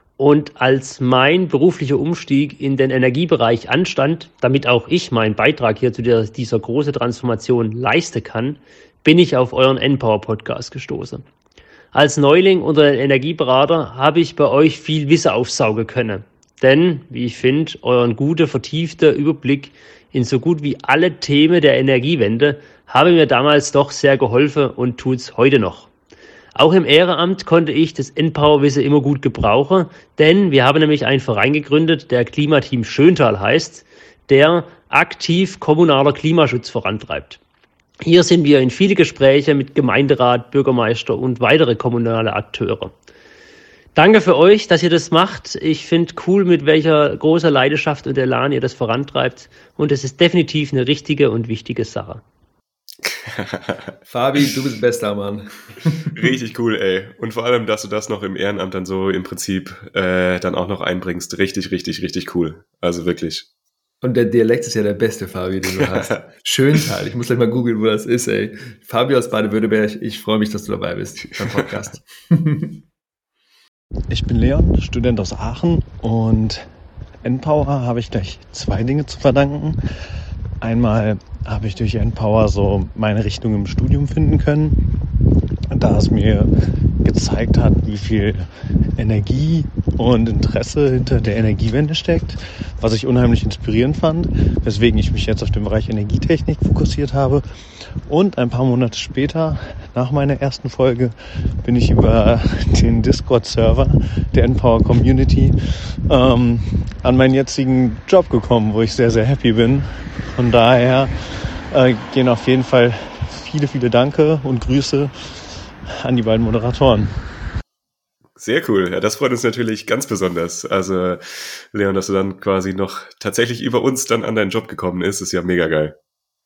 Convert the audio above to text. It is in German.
Und als mein beruflicher Umstieg in den Energiebereich anstand, damit auch ich meinen Beitrag hier zu dieser, dieser großen Transformation leisten kann, bin ich auf euren Npower Podcast gestoßen. Als Neuling unter den Energieberater habe ich bei euch viel Wissen aufsaugen können. Denn, wie ich finde, euren gute, vertiefte Überblick in so gut wie alle Themen der Energiewende habe mir damals doch sehr geholfen und tut's heute noch. Auch im Ehrenamt konnte ich das Empower-Wissen immer gut gebrauchen, denn wir haben nämlich einen Verein gegründet, der Klimateam Schöntal heißt, der aktiv kommunaler Klimaschutz vorantreibt. Hier sind wir in viele Gespräche mit Gemeinderat, Bürgermeister und weitere kommunale Akteure. Danke für euch, dass ihr das macht. Ich finde cool, mit welcher großer Leidenschaft und Elan ihr das vorantreibt. Und es ist definitiv eine richtige und wichtige Sache. Fabi, du bist bester Mann. Richtig cool, ey. Und vor allem, dass du das noch im Ehrenamt dann so im Prinzip äh, dann auch noch einbringst. Richtig, richtig, richtig cool. Also wirklich. Und der Dialekt ist ja der beste, Fabi, den du hast. Schöntal. Ich muss gleich mal googeln, wo das ist, ey. Fabi aus Baden-Württemberg, ich freue mich, dass du dabei bist beim Podcast. ich bin Leon, Student aus Aachen und Npower habe ich gleich zwei Dinge zu verdanken. Einmal habe ich durch Empower so meine Richtung im Studium finden können, da es mir gezeigt hat, wie viel Energie und Interesse hinter der Energiewende steckt, was ich unheimlich inspirierend fand, weswegen ich mich jetzt auf den Bereich Energietechnik fokussiert habe. Und ein paar Monate später, nach meiner ersten Folge, bin ich über den Discord-Server der Empower Community ähm, an meinen jetzigen Job gekommen, wo ich sehr, sehr happy bin. Von daher äh, gehen auf jeden Fall viele, viele Danke und Grüße an die beiden Moderatoren. Sehr cool. Ja, das freut uns natürlich ganz besonders. Also, Leon, dass du dann quasi noch tatsächlich über uns dann an deinen Job gekommen ist, ist ja mega geil.